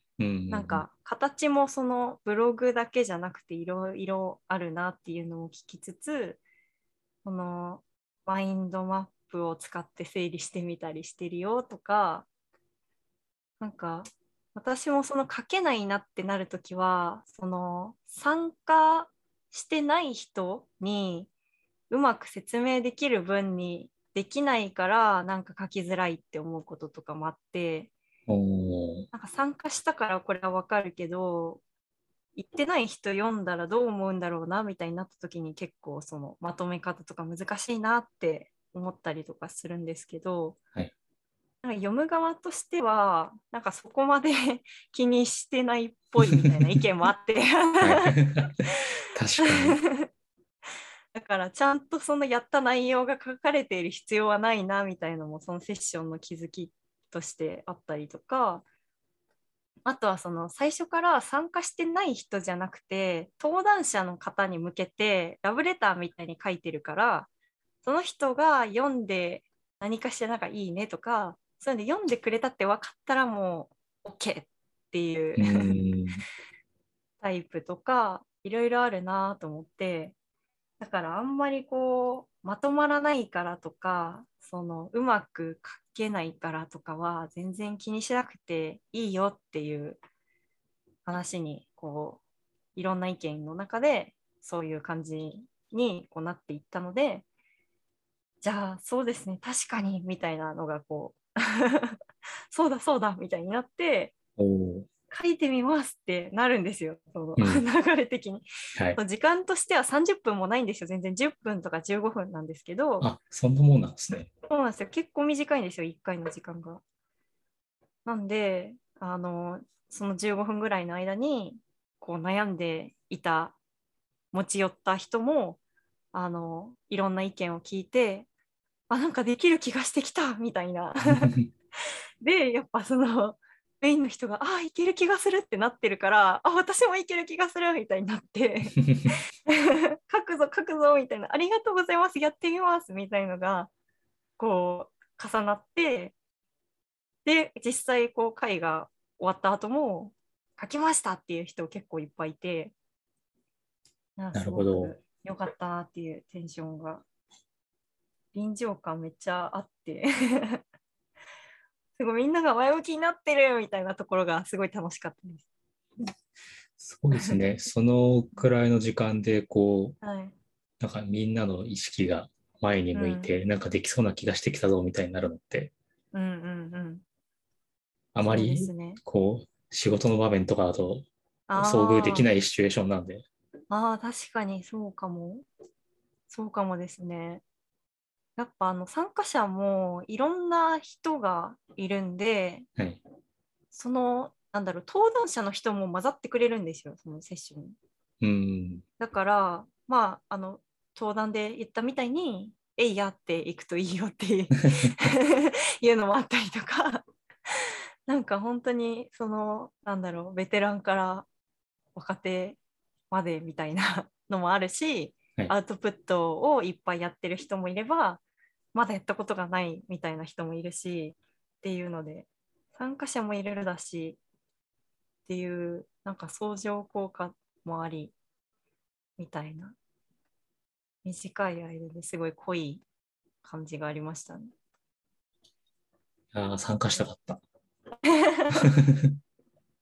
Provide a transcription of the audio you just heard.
うんなんか形もそのブログだけじゃなくていろいろあるなっていうのを聞きつつこのマインドマップを使って整理してみたりしてるよとかなんか私もその書けないなってなるときはその参加してない人にうまく説明できる分にできないからなんか書きづらいって思うこととかもあってなんか参加したからこれはわかるけど行ってない人読んだらどう思うんだろうなみたいになった時に結構そのまとめ方とか難しいなって思ったりとかするんですけど、はい、なんか読む側としてはなんかそこまで気にしてないっぽいみたいな意見もあって。はい、確かに。だからちゃんとそのやった内容が書かれている必要はないなみたいなのもそのセッションの気づきとしてあったりとかあとはその最初から参加してない人じゃなくて登壇者の方に向けてラブレターみたいに書いてるからその人が読んで何かしらなんかいいねとかそういうの読んでくれたって分かったらもう OK っていう、タイプとかいろいろあるなと思ってだからあんまりこうまとまらないからとかそのうまく書けないからとかは全然気にしなくていいよっていう話にこういろんな意見の中でそういう感じにこうなっていったのでじゃあそうですね確かにみたいなのがこう そうだそうだみたいになって書いてみますってなるんですよその、うん 流れ的に。はい。時間としては30分もないんですよ全然10分とか15分なんですけどあ、そんなもんなんですね。そうなんですよ結構短いんですよ1回の時間が。なんであのその15分ぐらいの間にこう悩んでいた持ち寄った人もあのいろんな意見を聞いてあなんかできる気がしてきたみたいな。でやっぱそのメインの人が「ああいける気がする」ってなってるから「あ私もいける気がする」みたいになって「書くぞ書くぞ」みたいな「ありがとうございますやってみます」みたいのがこう重なって。で実際こう会が終わった後も「書きました」っていう人結構いっぱいいて。ななるほど。よかったなっていうテンションが。臨場感めっちゃあってすごいみんなが前向きになってるみたいなところがすごい楽しかったです。そうですね。そのくらいの時間で、こう、はい、なんかみんなの意識が前に向いて、なんかできそうな気がしてきたぞみたいになるのって、うんうんうん。あまりね、こう、仕事の場面とかだと遭遇できないシチュエーションなんで、ああ、確かにそうかも。そうかもですね。やっぱあの参加者もいろんな人がいるんで、はい。その、なんだろう、登壇者の人も混ざってくれるんですよ、そのセッションに。うん。だから、まあ、あの、登壇で言ったみたいに、えいやっていくといいよっていう いうのもあったりとか、なんか本当に、その、なんだろう、ベテランから若手までみたいなのもあるし、はいアウトプットをいっぱいやってる人もいれば、まだやったことがないみたいな人もいるし、っていうので、参加者もいろいろだし、っていう、なんか相乗効果もあり、みたいな、短い間ですごい濃い感じがありましたね。ああ、参加したかった。